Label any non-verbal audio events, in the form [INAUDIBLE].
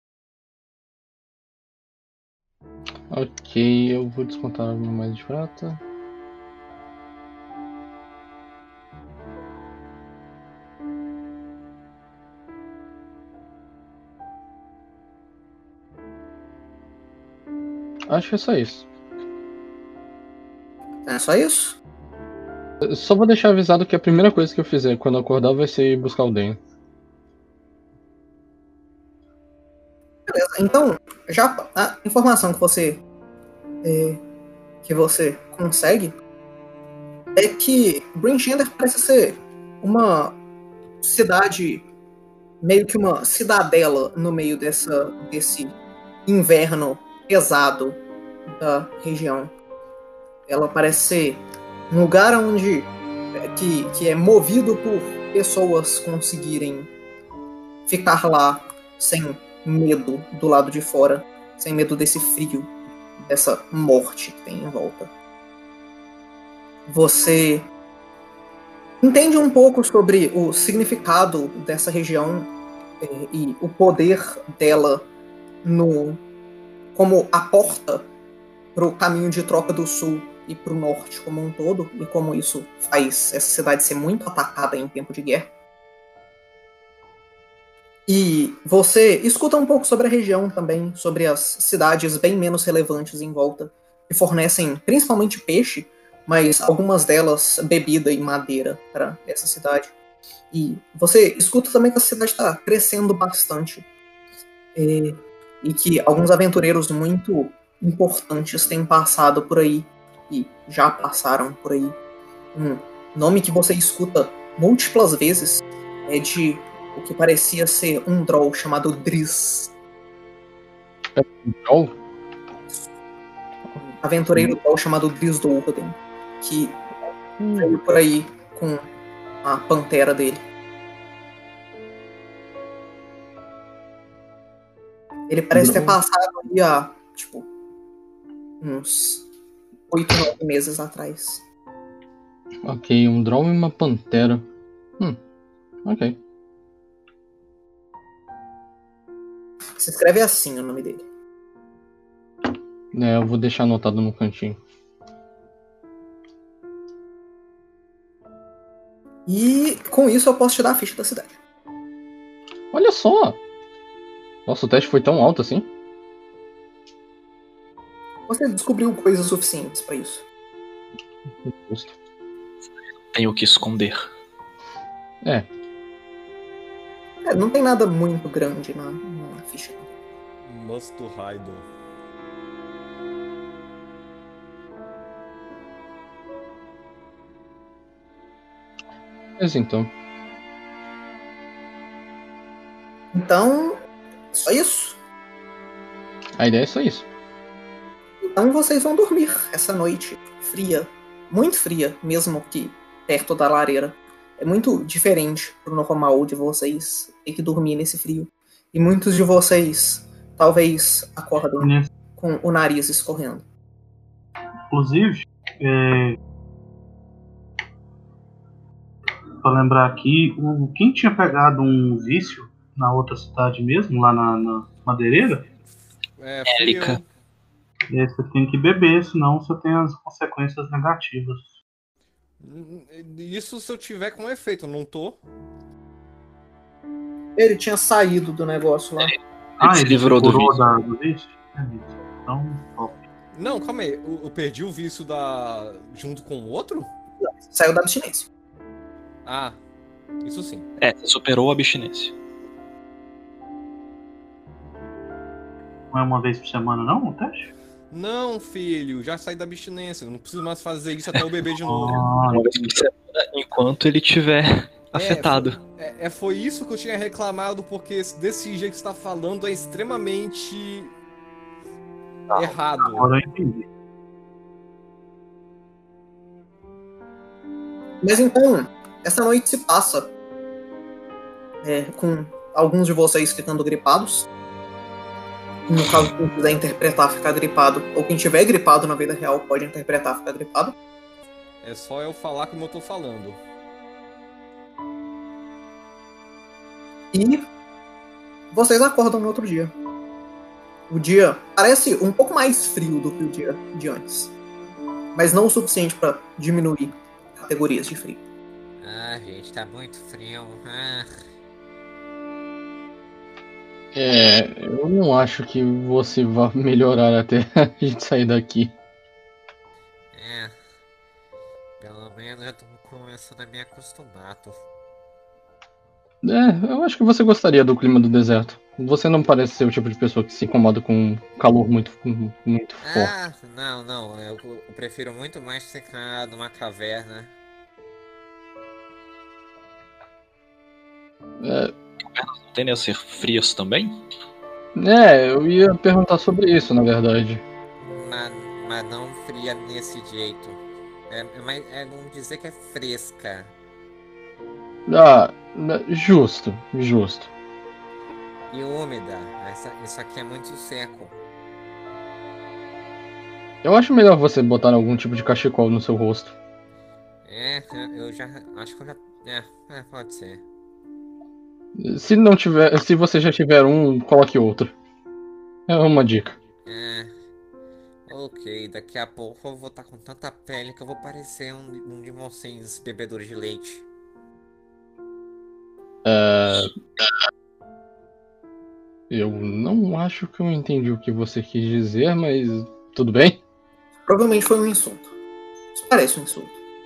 Ok, eu vou descontar uma mais de prata. Acho que é só isso. É só isso? Eu Só vou deixar avisado que a primeira coisa que eu fizer quando eu acordar vai ser ir buscar o Den. Beleza. Então, já a informação que você é, que você consegue é que Brinchender parece ser uma cidade meio que uma cidadela no meio dessa desse inverno pesado da região. Ela parece ser um lugar onde é, que, que é movido por pessoas conseguirem ficar lá sem medo do lado de fora, sem medo desse frio, dessa morte que tem em volta. Você entende um pouco sobre o significado dessa região eh, e o poder dela no como a porta para o caminho de troca do sul e para o norte como um todo e como isso faz essa cidade ser muito atacada em tempo de guerra. E você escuta um pouco sobre a região também, sobre as cidades bem menos relevantes em volta, que fornecem principalmente peixe, mas algumas delas bebida e madeira para essa cidade. E você escuta também que a cidade está crescendo bastante. É, e que alguns aventureiros muito importantes têm passado por aí e já passaram por aí. Um nome que você escuta múltiplas vezes é de o que parecia ser um droll chamado Driz. Droll? Um aventureiro droll chamado Driz Dourden, que veio por aí com a pantera dele. Ele parece ter Droll. passado ali há, tipo, uns oito, nove meses atrás. Ok, um Droll e uma Pantera. Hum, ok. Se escreve assim o nome dele. É, eu vou deixar anotado no cantinho. E com isso eu posso te dar a ficha da cidade. Olha só! Nossa, o teste foi tão alto assim? Você descobriu coisas suficientes pra isso. Tenho o que esconder. É, É, não tem nada muito grande na, na ficha. Must hide. mas então. Então, só isso. A ideia é só isso. Então vocês vão dormir essa noite fria, muito fria, mesmo que perto da lareira. É muito diferente pro normal de vocês ter que dormir nesse frio. E muitos de vocês talvez acordem Nesse- com o nariz escorrendo. Inclusive, é... pra lembrar aqui, o... quem tinha pegado um vício na outra cidade mesmo, lá na, na madeireira, É, Élica. eu. É, você tem que beber, senão você tem as consequências negativas. Isso se eu tiver com efeito, não tô. Ele tinha saído do negócio lá. Ah, se ele livrou do vício. da, do vício? É. Então. Não, calma aí. Eu, eu perdi o vício da. junto com o outro? Saiu da abstinência. Ah, isso sim. É, você superou a abstinência. não é uma vez por semana, não? O teste? Não, filho, já saí da abstinência. Não preciso mais fazer isso até eu beber de [LAUGHS] novo. Ah, semana, enquanto ele tiver afetado. É, é, foi isso que eu tinha reclamado, porque desse jeito que você tá falando é extremamente errado. agora eu entendi. Mas então, essa noite se passa é, com alguns de vocês ficando gripados. No caso, quem quiser interpretar ficar gripado, ou quem tiver gripado na vida real pode interpretar ficar gripado. É só eu falar como eu tô falando. E vocês acordam no outro dia. O dia parece um pouco mais frio do que o dia de antes. Mas não o suficiente para diminuir categorias de frio. Ah, gente, tá muito frio. Ah, É, eu não acho que você vá [LAUGHS] melhorar até [LAUGHS] a gente sair daqui. é. Pelo menos já tô começando a me acostumar. Tô... É, eu acho que você gostaria do clima do deserto. Você não parece ser o tipo de pessoa que se incomoda com calor muito, muito forte. Ah, não, não. Eu, eu prefiro muito mais ficar numa caverna. É, Tendem a ser frias também? é, eu ia perguntar sobre isso, na verdade. Mas, mas não fria desse jeito. É, é, mais- é, vamos dizer que é fresca. Ah, justo, justo. E úmida. Essa, isso aqui é muito seco. Eu acho melhor você botar algum tipo de cachecol no seu rosto. É, eu já. Acho que eu já. É, é pode ser. Se não tiver, se você já tiver um, coloque outro. É uma dica. É. Ok, daqui a pouco eu vou estar com tanta pele que eu vou parecer um, um de vocês bebedores de leite. É, Eu não acho que eu entendi o que você quis dizer, mas tudo bem. Provavelmente foi um insulto. Isso parece um insulto.